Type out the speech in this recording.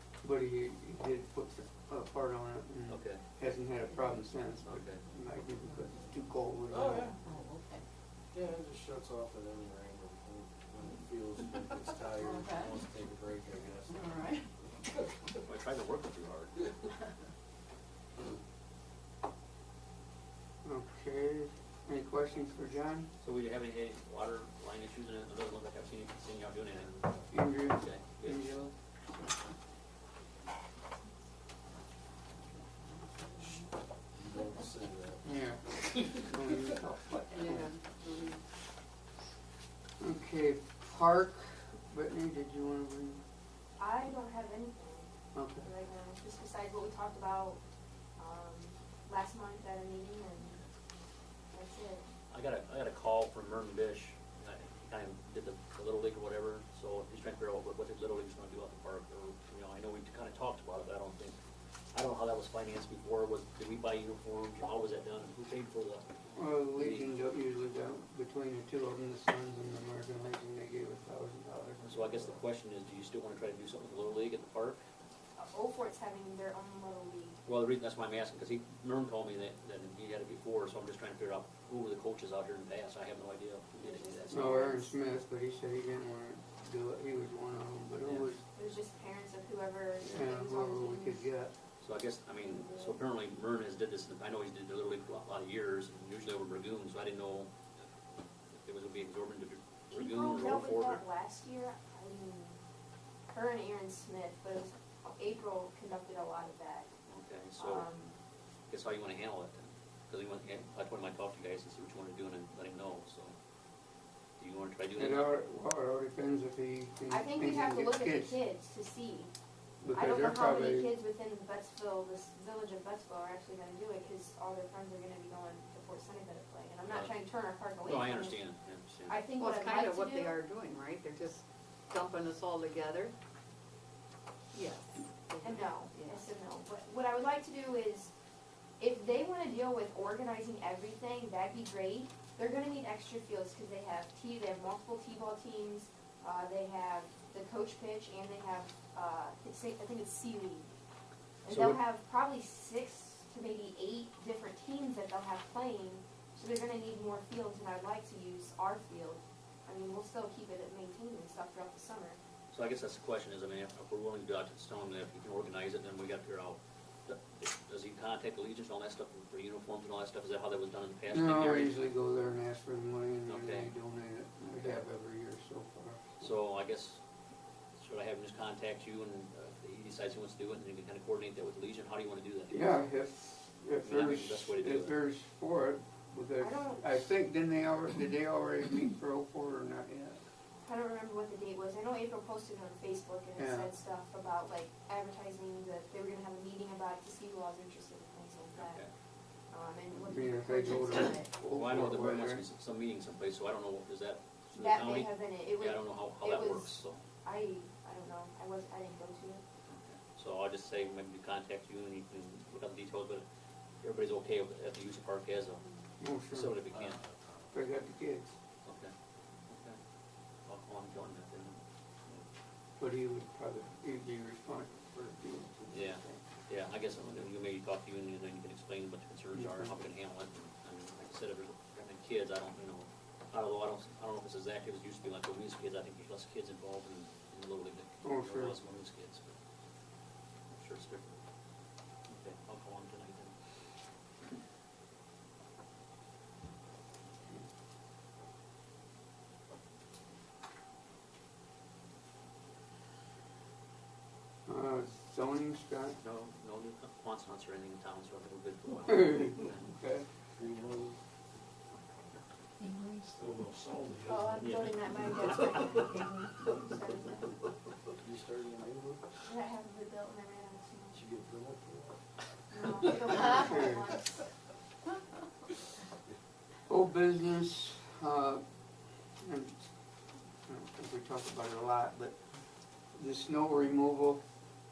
But he, he did put the, a part on it and Okay. hasn't had a problem since. but Okay. he Might give it a- too cold. with Oh, it. yeah. oh, okay. Yeah, it just shuts off at any rate when, when it feels like it's tired, Okay. it wants to take a break, I guess. All right. I tried to work it too hard. Okay, any questions for John? So we haven't had any water line issues and it doesn't look like I've seen, seen y'all doing anything. Andrew? Okay, good. Angela? You don't say that. Yeah. Don't use it all. Yeah, mm, Okay, park, Brittany, did you wanna bring, I don't have anything okay, right now, just besides what we talked about, um, last month at a meeting and that's it. I got a, I got a call from Merton Bish, and I kind of did the the Little League or whatever, so he's trying to figure out what, what the Little League's gonna do out in the park, or, you know, I know we kind of talked about it, but I don't think, I don't know how that was financed before, was, did we buy uniforms, how was that done, and who paid for the, well, Legion don't usually go, between the two of them, the Suns and the American Legion, they gave a thousand dollars. so I guess the question is, do you still wanna try to do something with the Little League at the park? Uh, Old Fort's having their own little league. Well, the reason, that's why I'm asking, because he, Merton told me that, that he had it before, so I'm just trying to figure out who were the coaches out here in the past, I have no idea who did any of that No, stuff. Aaron Smith, but he said he didn't wanna do it, he was one of them, but it was, It was just parents of whoever yeah, was whoever we on the could team. get. So I guess, I mean, so apparently Mern has did this, I know he's did the Little League for a lot of years, and usually over Dragoon, so I didn't know if it was gonna be absorbed into She Dragoon or broke Old up with Fort. or- that last year, I mean, her and Aaron Smith, but it was, April conducted a lot of that. Okay, so, Um, guess how you wanna handle it then? Cause he want, I told him I'd talk to you guys and see what you wanna do and then let him know, so. Do you wanna try doing It that? all, well, it all depends if he can. I think we he have can get to look at the kids to see. I Because don't they're know how probably, many kids within Buttsville, this village of Buttsville are actually gonna do it, cause all their friends are gonna be going to Fort Seneca to play, and I'm Right. not trying to turn our park away No, I from it. understand, I understand. I think Well, what it's I'd kind of like what to do, they are doing, right? They're just dumping us all together? Yes. and no, Yeah. yes and no, but what I would like to do is, if they wanna deal with organizing everything, that'd be great. They're gonna need extra fields, cause they have T, they have multiple T-ball teams, uh, they have the coach pitch, and they have, uh, it's, I think it's C League. And So they'll what- have probably six to maybe eight different teams that they'll have playing, so they're gonna need more fields, and I'd like to use our field. I mean, we'll still keep it maintained and stuff throughout the summer. So I guess that's the question is, I mean, if if we're willing to do it, it's telling them that if you can organize it, then we got to figure out, th- does he contact the Legion and all that stuff for uniforms and all that stuff? Is that how that was done in the past? Did no, I Gary- usually go there and ask for the money and then Okay. they donate it, we have every year so far. So I guess, should I have him just contact you and uh, if he decides he wants to do it and you can kind of coordinate that with Legion? How do you want to do that? Yeah, if, if Yeah, I mean, there's, that's the way to do if it. there's for it, because I don't- I think, didn't they already, did they already meet for oh four or not yet? I don't remember what the date was. I know April posted it on Facebook and it Yeah. said stuff about like advertising that they were gonna have a meeting about it to see who all was interested in things like Okay. that. Um, and I what mean, the if they go purchase to of it. oh Well, I know that there four, must whether- be some- some meeting someplace, so I don't know, is that through the That may county? have been it. It Yeah, I was, don't know how, how it that was- works, so. I, I don't know. I was, I didn't go to it. So I'll just say maybe contact you and you can look up the details, but everybody's okay with, at the use of park as a Oh, sure, facility if we can. if I got the kids, Uh, Okay, okay. I'll call him, join that then. but he would probably, he'd be responsible for doing it. Yeah. Yeah, I guess I'm gonna, you maybe talk to you and then you can explain what the concerns are and how we can handle it. I mean, like I said, if there's, I think kids, I don't, you know, I don't know, I don't, I don't know if it's exactly as it used to be like when we was kids. I think there's less kids involved in, in the Little League than Oh, there sure. was when we was kids, but I'm sure it's different. Okay, I'll call him tonight then. Uh, zoning, Scott? No, no new wants hunts or anything in town, so I think we're good for a while. Okay. Reload. Still no salt. Oh, I'm Yeah. building that mine that's right now. Sorry. You started in April, That hasn't been built and I ran out of did you get Philip for that? too much. No, I don't want it once. Old business, uh, and I don't think we talk about it a lot, but the snow removal,